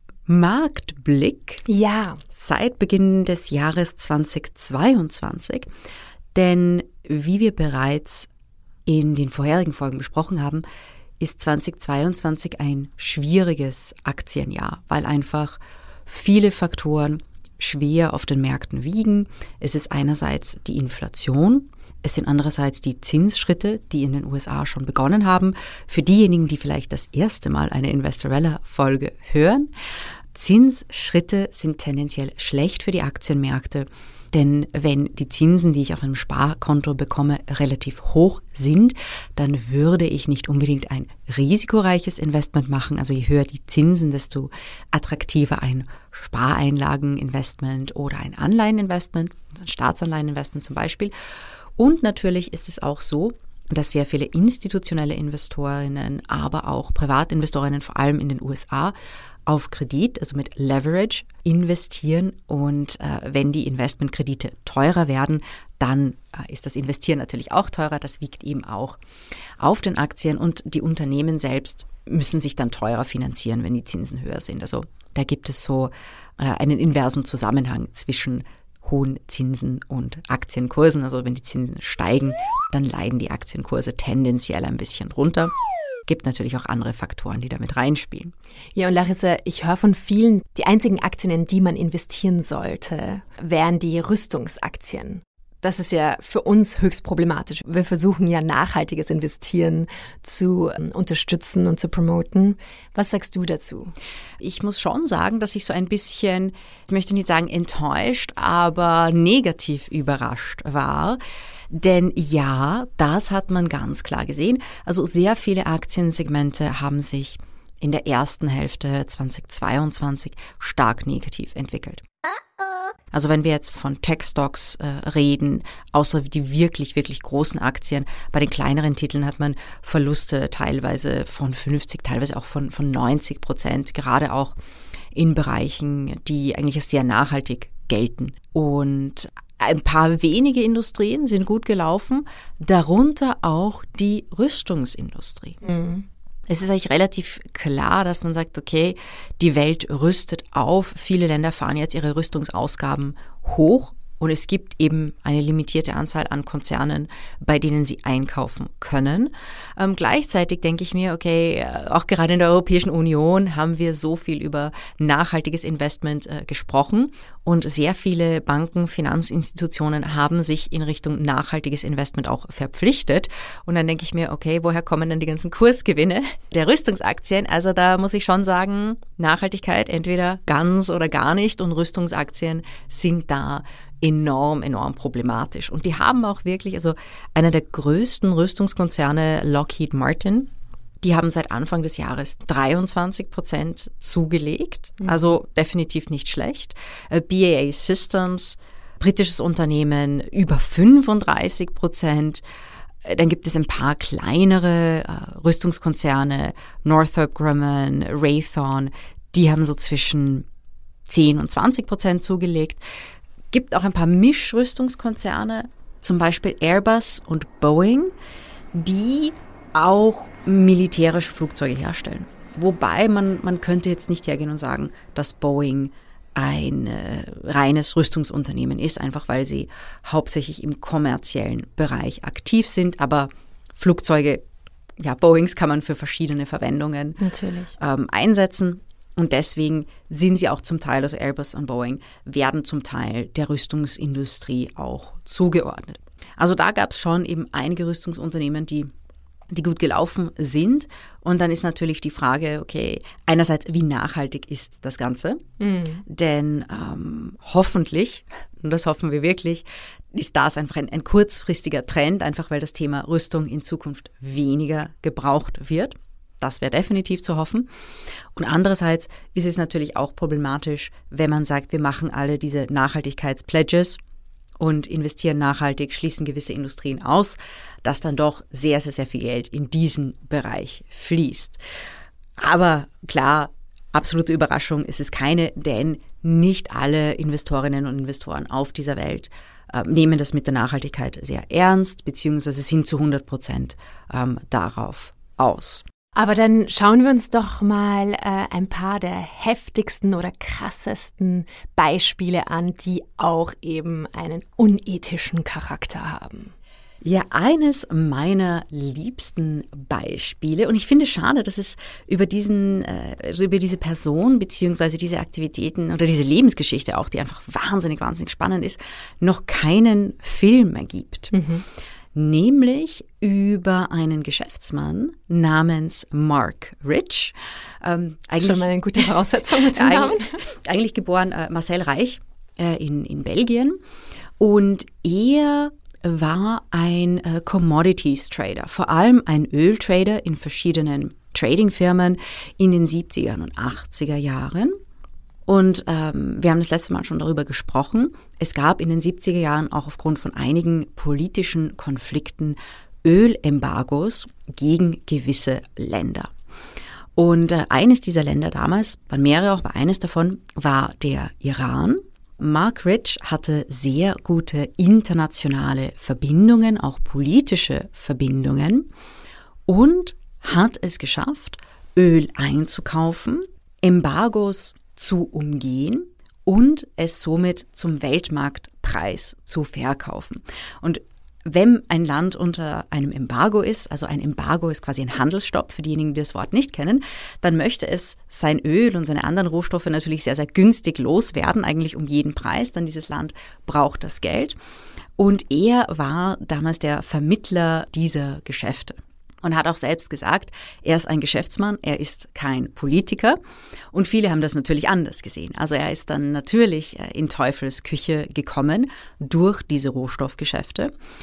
Marktblick. Ja. Seit Beginn des Jahres 2022. Denn wie wir bereits in den vorherigen Folgen besprochen haben, ist 2022 ein schwieriges Aktienjahr, weil einfach viele Faktoren schwer auf den Märkten wiegen. Es ist einerseits die Inflation, es sind andererseits die Zinsschritte, die in den USA schon begonnen haben. Für diejenigen, die vielleicht das erste Mal eine Investorella-Folge hören, Zinsschritte sind tendenziell schlecht für die Aktienmärkte. Denn wenn die Zinsen, die ich auf einem Sparkonto bekomme, relativ hoch sind, dann würde ich nicht unbedingt ein risikoreiches Investment machen. Also je höher die Zinsen, desto attraktiver ein Spareinlageninvestment oder ein Anleiheninvestment, ein Staatsanleiheninvestment zum Beispiel. Und natürlich ist es auch so, dass sehr viele institutionelle Investorinnen, aber auch Privatinvestorinnen, vor allem in den USA, auf Kredit, also mit Leverage, investieren. Und äh, wenn die Investmentkredite teurer werden, dann äh, ist das Investieren natürlich auch teurer. Das wiegt eben auch auf den Aktien und die Unternehmen selbst müssen sich dann teurer finanzieren, wenn die Zinsen höher sind. Also da gibt es so äh, einen inversen Zusammenhang zwischen hohen Zinsen und Aktienkursen. Also wenn die Zinsen steigen, dann leiden die Aktienkurse tendenziell ein bisschen drunter. Gibt natürlich auch andere Faktoren, die damit reinspielen. Ja, und Larissa, ich höre von vielen, die einzigen Aktien, in die man investieren sollte, wären die Rüstungsaktien. Das ist ja für uns höchst problematisch. Wir versuchen ja nachhaltiges Investieren zu ähm, unterstützen und zu promoten. Was sagst du dazu? Ich muss schon sagen, dass ich so ein bisschen, ich möchte nicht sagen enttäuscht, aber negativ überrascht war. Denn ja, das hat man ganz klar gesehen. Also sehr viele Aktiensegmente haben sich in der ersten Hälfte 2022 stark negativ entwickelt. Also wenn wir jetzt von Tech-Stocks äh, reden, außer die wirklich, wirklich großen Aktien, bei den kleineren Titeln hat man Verluste teilweise von 50, teilweise auch von, von 90 Prozent, gerade auch in Bereichen, die eigentlich sehr nachhaltig gelten. Und ein paar wenige Industrien sind gut gelaufen, darunter auch die Rüstungsindustrie. Mhm es ist eigentlich relativ klar, dass man sagt, okay, die Welt rüstet auf. Viele Länder fahren jetzt ihre Rüstungsausgaben hoch und es gibt eben eine limitierte Anzahl an Konzernen, bei denen sie einkaufen können. Ähm, gleichzeitig denke ich mir, okay, äh, auch gerade in der Europäischen Union haben wir so viel über nachhaltiges Investment äh, gesprochen. Und sehr viele Banken, Finanzinstitutionen haben sich in Richtung nachhaltiges Investment auch verpflichtet. Und dann denke ich mir, okay, woher kommen denn die ganzen Kursgewinne der Rüstungsaktien? Also da muss ich schon sagen, Nachhaltigkeit entweder ganz oder gar nicht und Rüstungsaktien sind da enorm, enorm problematisch. Und die haben auch wirklich, also einer der größten Rüstungskonzerne, Lockheed Martin, die haben seit Anfang des Jahres 23 Prozent zugelegt, mhm. also definitiv nicht schlecht. Äh, BAA Systems, britisches Unternehmen, über 35 Prozent. Äh, dann gibt es ein paar kleinere äh, Rüstungskonzerne, Northrop Grumman, Raytheon, die haben so zwischen 10 und 20 Prozent zugelegt gibt auch ein paar Mischrüstungskonzerne, zum Beispiel Airbus und Boeing, die auch militärisch Flugzeuge herstellen. Wobei man, man könnte jetzt nicht hergehen und sagen, dass Boeing ein äh, reines Rüstungsunternehmen ist, einfach weil sie hauptsächlich im kommerziellen Bereich aktiv sind. Aber Flugzeuge, ja, Boeings kann man für verschiedene Verwendungen. Ähm, einsetzen. Und deswegen sind sie auch zum Teil, also Airbus und Boeing, werden zum Teil der Rüstungsindustrie auch zugeordnet. Also da gab es schon eben einige Rüstungsunternehmen, die die gut gelaufen sind. Und dann ist natürlich die Frage, okay, einerseits, wie nachhaltig ist das Ganze? Mhm. Denn ähm, hoffentlich, und das hoffen wir wirklich, ist das einfach ein, ein kurzfristiger Trend, einfach weil das Thema Rüstung in Zukunft weniger gebraucht wird. Das wäre definitiv zu hoffen. Und andererseits ist es natürlich auch problematisch, wenn man sagt, wir machen alle diese Nachhaltigkeitspledges und investieren nachhaltig, schließen gewisse Industrien aus, dass dann doch sehr, sehr, sehr viel Geld in diesen Bereich fließt. Aber klar, absolute Überraschung ist es keine, denn nicht alle Investorinnen und Investoren auf dieser Welt äh, nehmen das mit der Nachhaltigkeit sehr ernst, beziehungsweise sind zu 100 Prozent ähm, darauf aus. Aber dann schauen wir uns doch mal äh, ein paar der heftigsten oder krassesten Beispiele an, die auch eben einen unethischen Charakter haben. Ja, eines meiner liebsten Beispiele und ich finde es schade, dass es über diesen, äh, also über diese Person beziehungsweise diese Aktivitäten oder diese Lebensgeschichte auch, die einfach wahnsinnig, wahnsinnig spannend ist, noch keinen Film gibt. Mhm nämlich über einen Geschäftsmann namens Mark Rich. Ähm, eigentlich, Schon mal eine gute Voraussetzung mit dem Namen. Eigentlich geboren äh, Marcel Reich äh, in, in Belgien. Und er war ein äh, Commodities Trader, vor allem ein Öltrader in verschiedenen Tradingfirmen in den 70er und 80er Jahren. Und ähm, wir haben das letzte Mal schon darüber gesprochen. Es gab in den 70er Jahren auch aufgrund von einigen politischen Konflikten Ölembargos gegen gewisse Länder. Und äh, eines dieser Länder damals, waren mehrere auch, aber eines davon war der Iran. Mark Rich hatte sehr gute internationale Verbindungen, auch politische Verbindungen und hat es geschafft, Öl einzukaufen, Embargos zu umgehen und es somit zum Weltmarktpreis zu verkaufen. Und wenn ein Land unter einem Embargo ist, also ein Embargo ist quasi ein Handelsstopp für diejenigen, die das Wort nicht kennen, dann möchte es sein Öl und seine anderen Rohstoffe natürlich sehr, sehr günstig loswerden, eigentlich um jeden Preis, denn dieses Land braucht das Geld. Und er war damals der Vermittler dieser Geschäfte und hat auch selbst gesagt, er ist ein Geschäftsmann, er ist kein Politiker. Und viele haben das natürlich anders gesehen. Also er ist dann natürlich äh, in Teufels Küche gekommen durch diese Rohstoffgeschäfte,